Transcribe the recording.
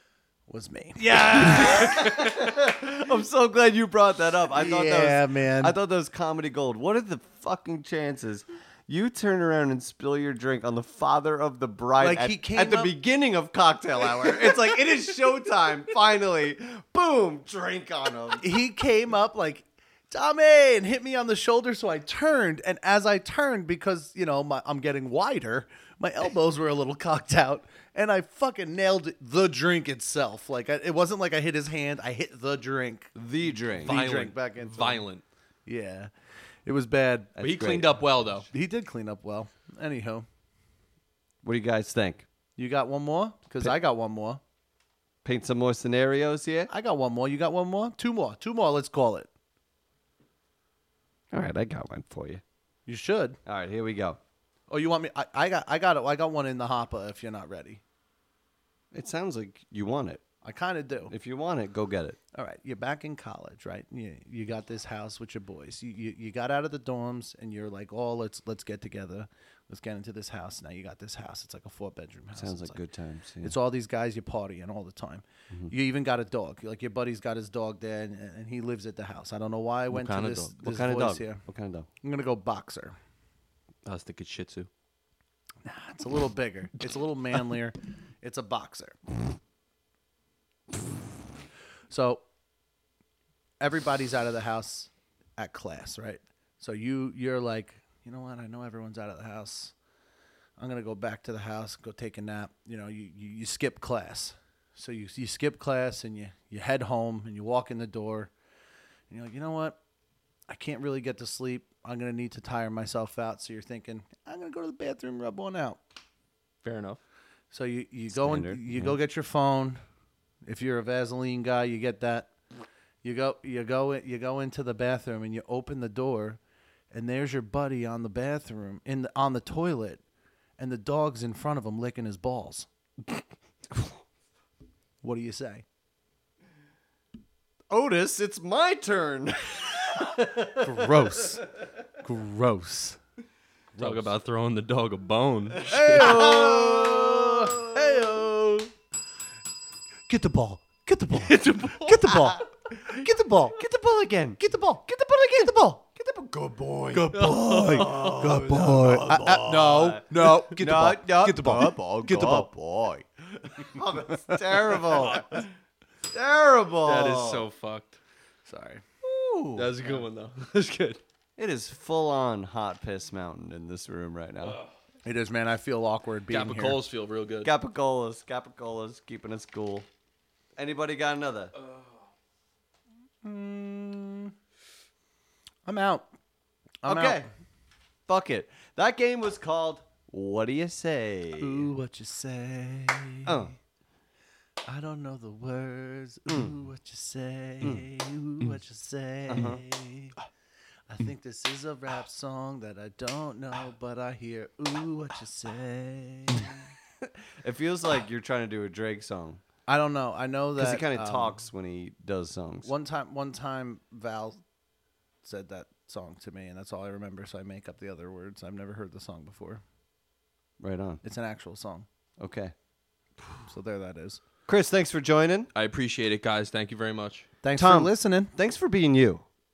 was me. Yeah, I'm so glad you brought that up. I thought that Yeah, was, man. I thought that was comedy gold. What are the fucking chances you turn around and spill your drink on the father of the bride Like, at, he came at the up- beginning of cocktail hour? It's like it is showtime. Finally, boom, drink on him. he came up like Tommy and hit me on the shoulder, so I turned, and as I turned, because you know my, I'm getting wider, my elbows were a little cocked out, and I fucking nailed the drink itself. Like I, it wasn't like I hit his hand; I hit the drink. The drink. He Violent, drank back into it. violent. Yeah, it was bad. But he cleaned up well though. He did clean up well. Anyhow, What do you guys think? you got one more because I got one more. Paint some more scenarios here. I got one more. You got one more. Two more. Two more. Let's call it. All right, I got one for you. You should. All right, here we go. Oh, you want me? I, I got. I got it. I got one in the hopper. If you're not ready, It sounds like you want it. I kind of do. If you want it, go get it. all right, you're back in college, right? You, you got this house with your boys. You, you you got out of the dorms, and you're like, oh, let's let's get together, let's get into this house. Now you got this house. It's like a four bedroom house. Sounds It's like good Mm-hmm. times. yeah. It's all these guys you partying all the time. You even got a dog. Like your buddy's got his dog there, and, and he lives at the house. I don't know why I went to kind of this, dog? what this kind of voice dog? here. What kind of dog? I'm gonna go boxer. I was thinking Shih Tzu. It's a little bigger. It's a little manlier. It's a boxer. So everybody's out of the house at class, right? So you you're like, you know what? I know everyone's out of the house. I'm gonna go back to the house, go take a nap. You know, you, you, you skip class. So you you skip class and you you head home and you walk in the door and you're like, you know what? I can't really get to sleep. I'm gonna need to tire myself out. So you're thinking, I'm gonna go to the bathroom, rub one out. Fair enough. So you, you go and Standard, you go get your phone. If you're a Vaseline guy, you get that. You go you go in- you go into the bathroom and you open the door, and there's your buddy on the bathroom in the, on the toilet, and the dog's in front of him licking his balls. What do you say? Otis, it's my turn. Gross. Gross. Talk about throwing the dog a bone. Get the ball. Get the ball. Get the ball. Get the ball. Get the ball. Get the ball again. Get the ball. Get the ball. Get the ball. Get the ball. Good boy. Good boy. Good boy. I- I- No. No. Get the ball. Get the ball. Get the ball. boy. oh, that's terrible. terrible. That is Oh. so fucked. Sorry. That was a good one though. That's good. It is full on hot piss mountain in this room right now. It is, man. I feel awkward being here. Capicolas feel real good. Capicolas, Capicolas, keeping us cool. Anybody got another? Mm. I'm out. I'm okay. out. Fuck it. That game was called What Do You Say? Ooh, what you say? Oh. I don't know the words. Ooh, what you say? Ooh, what you say? Uh-huh. I think this is a rap song that I don't know, but I hear. Ooh, what you say? It feels like you're trying to do a Drake song. I don't know. I know that Because he kind of um, talks when he does songs. One time, one time, Val said that song to me, and that's all I remember. So I make up the other words. I've never heard the song before. Right on. It's an actual song. Okay. So there that is. Chris, thanks for joining. I appreciate it, guys. Thank you very much. Thanks Tom. for listening. Thanks for being you.